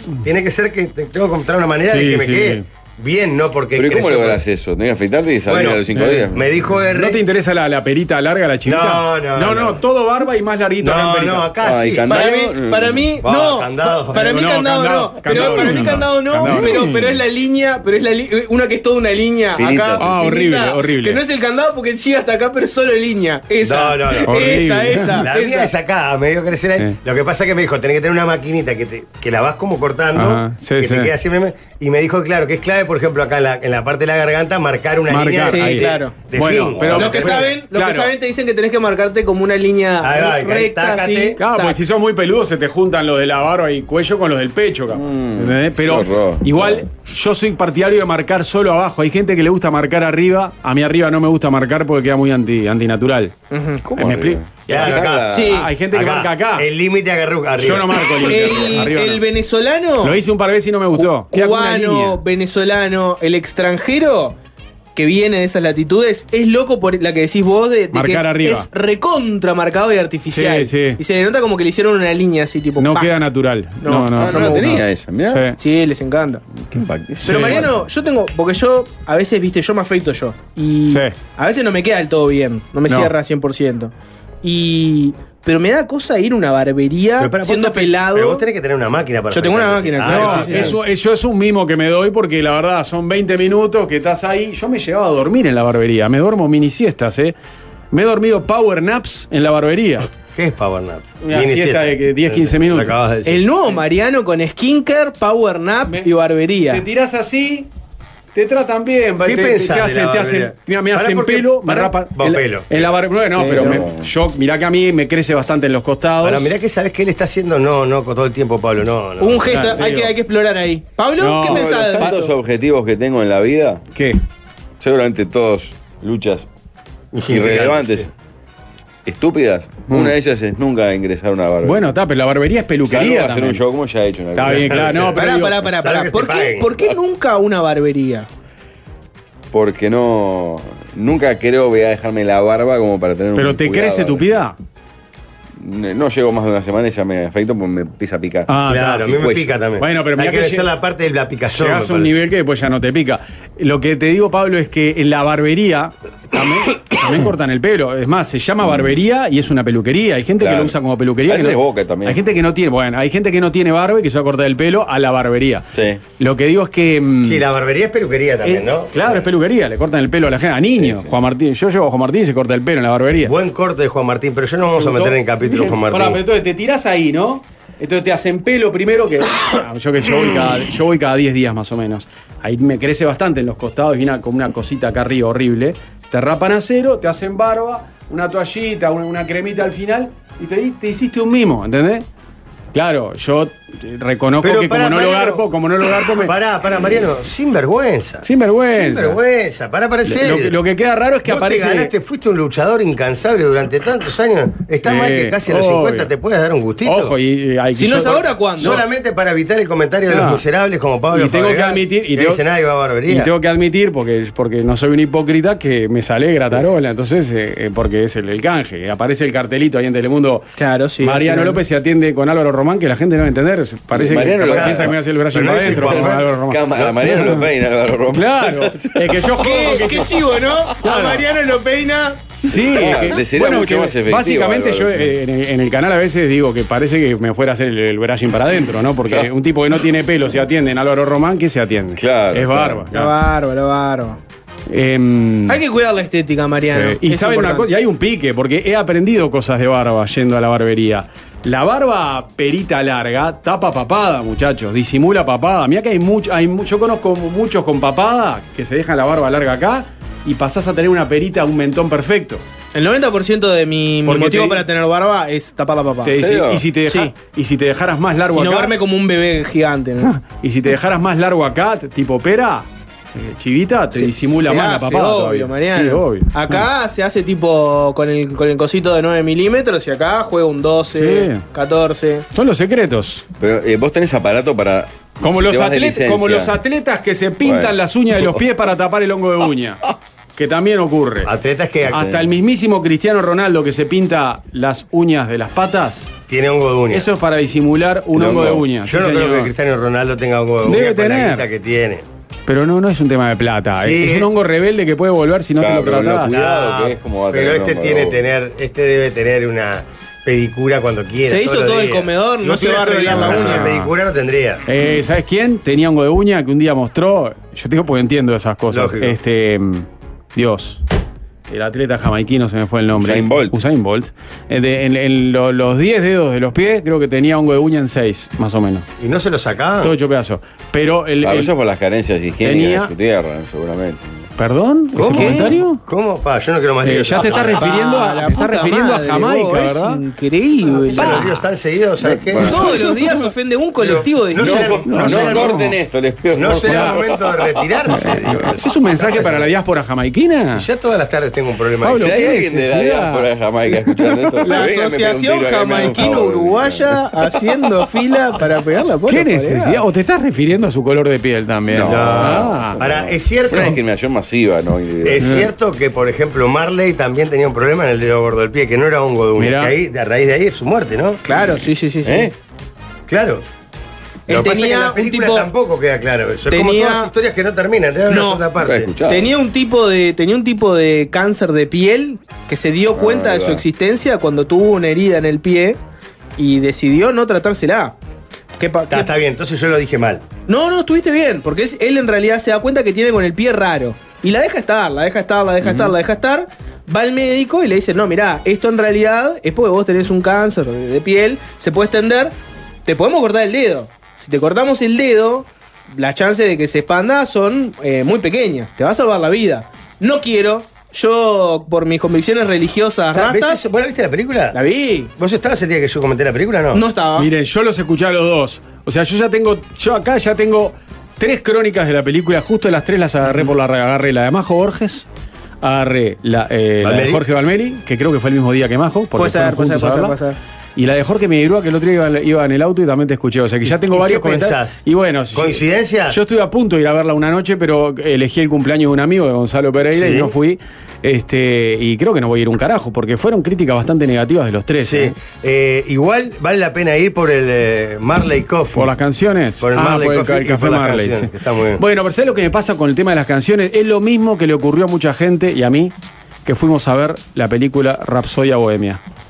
tiene que ser que te- tengo que encontrar una manera Sí, de que me sí. quede bien, no porque. Pero ¿y cómo creció- lográs eso? ¿Tenés que afeitarte y salir Bueno, a los cinco eh, días? Me dijo R. ¿No te interesa la, la perita larga, la chivita? No, no, No, no. todo barba y más larguito. acá en No, perita. no, acá Ay, sí. candado. Para Candado, mí, eh, para mí, Mm. va, no. candado. Pa- Para mí, eh, No, candado, candado, no. Pero candado, para no, mí, no. candado no. Candado. Pero, pero es la línea, pero es la li- una que es toda una línea acá. Finita. Ah, finita, horrible, horrible. Que no es el candado porque sigue hasta acá, pero solo línea. Esa. No, no, no. Esa, Horrible. esa. La mía es esa. acá, me dio crecer ahí. Sí. Lo que pasa es que me dijo, tenés que tener una maquinita que, te- que la vas como cortando, Ajá, sí, que sí. te queda siempre. Y me dijo, claro, que es clave, por ejemplo, acá en la, en la parte de la garganta, marcar una línea. Marcar, sí, de- claro. de Bueno, fin. pero- Los que Bueno, saben, los claro. que saben te dicen que tenés que marcarte como una línea Ahí va, que recta, tácate. así. Claro, tac. porque si sos muy peludo se te juntan los de la barba y cuello con los del pecho, cabrón. Mm, ¿Entendés? Eh, Pero qué horror. igual yo soy partidario de marcar solo abajo. Hay gente que le gusta marcar arriba. A mí arriba no me gusta marcar porque queda muy anti, antinatural. ¿Cómo? ¿Me arriba? explico? Claro, acá. Dejarla- Sí. Ah, Hay gente que marca acá. El límite agarró arriba. Yo no marco el límite El, arriba. el no. venezolano. Lo hice un par de veces y no me gustó. Queda como una línea. cubano, venezolano, el extranjero que viene de esas latitudes es loco por la que decís vos de, de que Marcar arriba. es recontra marcado y artificial. Sí, sí. Y se le nota como que le hicieron una línea así tipo. No pa. queda natural. No, no, No, Ah, no. no, me la gusta. tenía esa, mirá. Sí. Sí, les encanta. Qué impacto. Pero Sí. Mariano, yo tengo, porque yo a veces, viste, yo me afeito yo. Y Sí. a veces no me queda del todo bien, no me No. cierra 100%. Y pero me da cosa ir a una barbería Pero para, vos siendo te- pelado. Pero vos tenés que tener una máquina para. Yo tengo una afeitarte. máquina, Ah, claro, No, sí, sí. eso, eso es un mimo que me doy porque la verdad son 20 minutos que estás ahí. Yo me llevaba a dormir en la barbería. Me duermo mini siestas, ¿eh? Me he dormido power naps en la barbería. ¿Qué es Power Nap? Una Mini siesta de que 10, 15 Lo minutos. acabas de decir. El nuevo Mariano con skinker, power nap Me- y barbería. Te tirás así, te tratan bien. ¿Qué te, pensás te de hacen, la te hacen, barbería? mira, me Pará, hacen porque- pelo, me pará, rapan. va, en la- pelo. En la barbería, no, pero Pelo. me- yo, mirá que a mí me crece bastante en los costados. Ahora, mirá que sabes que él está haciendo. No, no, con todo el tiempo, Pablo. No, no. Un gesto, Claro, te hay, digo. que, hay que explorar ahí. Pablo, No, ¿qué Uno de pensás los del tantos pato? objetivos que tengo en la vida, ¿Qué? seguramente todos luchas Insignificantes, irrelevantes, sí. estúpidas. Una de ellas es nunca ingresar a una barbería. Mm. Bueno, está, pero la barbería es Salvo peluquería. hacer también. un show como ya he hecho. en Está algún- bien, claro, no, pero. Pará, digo- pará, Claro pará, pará. que ¿Por te qué, paguen. por qué nunca una barbería? Porque no. Nunca creo voy a dejarme la barba como para tener Pero un te cuidado, crece tu ¿no? pida. No no llego más de una semana y ya me afeito porque me empieza a picar. Ah, Claro, está. a mí el me cuello. pica también. Bueno, pero mirá Hay que que hacer lleg- la parte de la picazón. Llegás a me un parece. nivel que después ya no te pica. Lo que te digo, Pablo, es que en la barbería también, también cortan el pelo. Es más, se llama barbería y es una peluquería. Hay gente que Claro. lo usa como peluquería. A que veces no- boca también. Hay gente que no tiene, bueno, hay gente que no tiene barba y que se va a cortar el pelo a la barbería. Sí. Lo que digo es que. mm, Sí, la barbería es peluquería eh, también, ¿no? Claro, es peluquería, le cortan el pelo a la gente, a niños. sí. Juan Martín, yo llevo a Juan Martín y se corta el pelo en la barbería. Buen corte de Juan Martín, pero yo no vamos a ¿Te meter gustó? en el capítulo Bien. de Juan Pará, pero Martín. entonces te tirás ahí, ¿no? Entonces te hacen pelo primero que. Ah, yo que yo voy, cada, yo voy cada 10 días más o menos. Ahí me crece bastante en los costados y una, como una cosita acá arriba horrible. Te rapan a cero, te hacen barba, una toallita, una, una cremita al final y te, di- te hiciste un mimo, ¿entendés? Claro, yo reconozco que pará, como no lo Mariano. garpo, como no lo garpo me. Pará, Ah, pará, Mariano, sin vergüenza. Sin vergüenza. Sin vergüenza, para aparecer. Lo, que- lo que queda raro es que Vos aparece. te ganaste, fuiste un luchador incansable durante tantos años. Está Sí, mal que casi a los obvio. 50 te puedas dar un gustito. Ojo, y, y hay- Si no yo- es ahora, ¿cuándo? Solamente para evitar el comentario de los Ah. miserables como Pablo Y tengo que Fabregat, admitir- y que tengo- dicen, "Ay, va a barbería". Y tengo que admitir, porque, porque no soy un hipócrita, que me sale gratarola. Entonces, eh, eh, porque es el, el canje. Aparece el cartelito ahí en Telemundo. Claro, sí, al Mariano final. López se atiende con Álvaro Román, que la gente no va a entender. Se- Parece Mariano que López- piensa que me va a hacer el brazo Pero para no es el adentro Juan con Fran. Álvaro Román. Cama- a Mariano lo peina, Álvaro Román. Claro, es que yo jodo ¿Qué, que qué chivo, ¿no? A Ah, Mariano lo peina. Sí, Claro, es que- le sería que mucho más efectivo, Básicamente Álvaro. yo eh, en, el- en el canal a veces digo que parece que me fuera a hacer el, el brushing para adentro, ¿no? Porque Claro. un tipo que no tiene pelo se atiende en Álvaro Román, ¿qué se atiende? Claro, Es claro. barba. La barba, la barba. Em, Hay que cuidar la estética, Mariano. eh, y Es saben una importante. cosa, y hay un pique, porque he aprendido cosas de barba yendo a la barbería. La barba perita larga tapa papada, muchachos, disimula papada. Mira que hay mucho, hay mu- yo conozco muchos con papada que se dejan la barba larga acá y pasás a tener una perita, un mentón perfecto. El 90% de mi, mi Porque motivo te- para tener barba es tapar la papá. Te dice, serio? y, si te deja- Sí. y si te dejaras más largo Y no acá. verme como un bebé gigante, ¿no? Y si te dejaras más largo acá, t- tipo pera, eh, chivita, te Se- disimula se más la hace, papada. obvio, todavía. Mariano. Sí, obvio. Acá se hace tipo con el, con el cosito de 9 milímetros y acá juega un 12, Sí. 14. Son los secretos. Pero eh, vos tenés aparato para. Como, si los te vas de atletas, como los licencia. atletas que se pintan Bueno. las uñas de los pies para tapar el hongo de uña. Que también ocurre. Atletas que Hasta el mismísimo Cristiano Ronaldo que se pinta las uñas de las patas, tiene hongo de uña. eso es para disimular un El hongo de hongo. uña. Yo sí, no creo señor. que Cristiano Ronaldo tenga hongo de uña Debe con la tener. guita que tiene. Pero no, no es un tema de plata. eh. Sí. Ah, Es un hongo rebelde que puede volver si no Claro, te pero lo lo tratás. cuida- Cuidado que es como va a pero tener este hongo de tiene uña. tener, este debe tener una pedicura cuando quiera. Se hizo los todo el días. comedor, no vos se va tuvieras a todo el arreglar día la una uña. pedicura no tendría. Eh, ¿Sabes quién? Tenía hongo de uña que un día mostró. Yo te digo porque entiendo esas cosas. Lógico. Este. mm, Dios. El atleta jamaiquino se me fue el nombre. Usain Bolt. Usain Bolt. Eh, de- en en lo- los 10 dedos de los pies, creo que tenía hongo de uña en 6, más o menos. ¿Y no se lo sacaban? Todo hecho pedazos. Pero el. A el- veces por las carencias higiénicas Tenía- de su tierra, seguramente. ¿Perdón? ¿Ese ¿Cómo? comentario? ¿Cómo? Pa, yo no quiero más Eh, líos. ya te está Pa, refiriendo la a- te está puta refiriendo a madre, Jamaica, vos, Es ¿verdad? increíble. Ya los ríos están seguidos, ¿sabes qué? Bueno. Todos los días ofende un colectivo de No, niños. será- No, no no será- corten esto, les pido. No por será favor. momento de retirarse. digo. ¿Es un mensaje para la diáspora jamaiquina? Ya todas las tardes tengo un problema. Pablo, Si hay ¿qué alguien de la necesidad? diáspora de Jamaica escuchando esto, La venga, me pega un Asociación tiro, que me haga un favor. Jamaiquino-Uruguaya haciendo fila para pegar la puerta. ¿Qué necesidad? ¿O te estás refiriendo a su color de piel también? No. Ah. Para, es cierto. Una discriminación masiva, ¿no? Es cierto que, por ejemplo, Marley también tenía un problema en el dedo gordo del pie, que no era hongo de uña. Mirá. Que ahí, a raíz de ahí es su muerte, ¿no? Claro, sí, sí, sí. sí. ¿Eh? Claro. Él Lo que pasa es que en tenía la un película tipo- tampoco queda claro eso. Es como tenía- todas las historias que no terminan, te dan No. una segunda Nunca he parte. escuchado. Tenía un tipo de tenía un tipo de cáncer de piel que se dio cuenta ahí de su va. existencia cuando tuvo una herida en el pie y decidió no tratársela. ¿Qué pa- Está, qué- está bien, entonces yo lo dije mal. No, no, estuviste bien, porque es- él en realidad se da cuenta que tiene con el pie raro. Y la deja estar, la deja estar, la deja estar, la deja estar. Va al médico y le dice, no, mirá, esto en realidad es porque vos tenés un cáncer de de piel, se puede extender, te podemos cortar el dedo. Si te cortamos el dedo, las chances de que se expanda son eh, muy pequeñas, te va a salvar la vida. No quiero, yo por mis convicciones religiosas ¿Ves ratas, eso? ¿Vos la viste la película? la vi, ¿Vos estabas el día que yo comenté la película no? no estaba. Miren, yo los escuché a los dos. O sea, yo ya tengo, yo acá ya tengo tres crónicas de la película, justo las tres las agarré por la agarré la de Majo Borges, agarré la, eh, la de ¿Valmeri? Jorge Valmeri, que creo que fue el mismo día que Majo, porque Puede ser, fueron puede ser, juntos a puede ser, verla. puede ser. Y la de Jorge Migrúa, que el otro día iba, iba en el auto y también te escuché. O sea que ya tengo ¿Y varios qué comentarios. pensás? Y bueno, sí. ¿Coincidencia? Yo estuve a punto de ir a verla una noche, pero elegí el cumpleaños de un amigo de Gonzalo Pereira Sí. y no fui. Este, y creo que no voy a ir un carajo, porque fueron críticas bastante negativas de los tres. Sí. ¿eh? Eh, igual vale la pena ir por el eh, Marley Coffee. ¿Por las canciones? Por el ah, Marley por el, Coffee ca- y café por las Marley. canciones, sí. que está muy bien. Bueno, pero ¿sabes lo que me pasa con el tema de las canciones? Es lo mismo que le ocurrió a mucha gente y a mí que fuimos a ver la película Rapsodia Bohemia.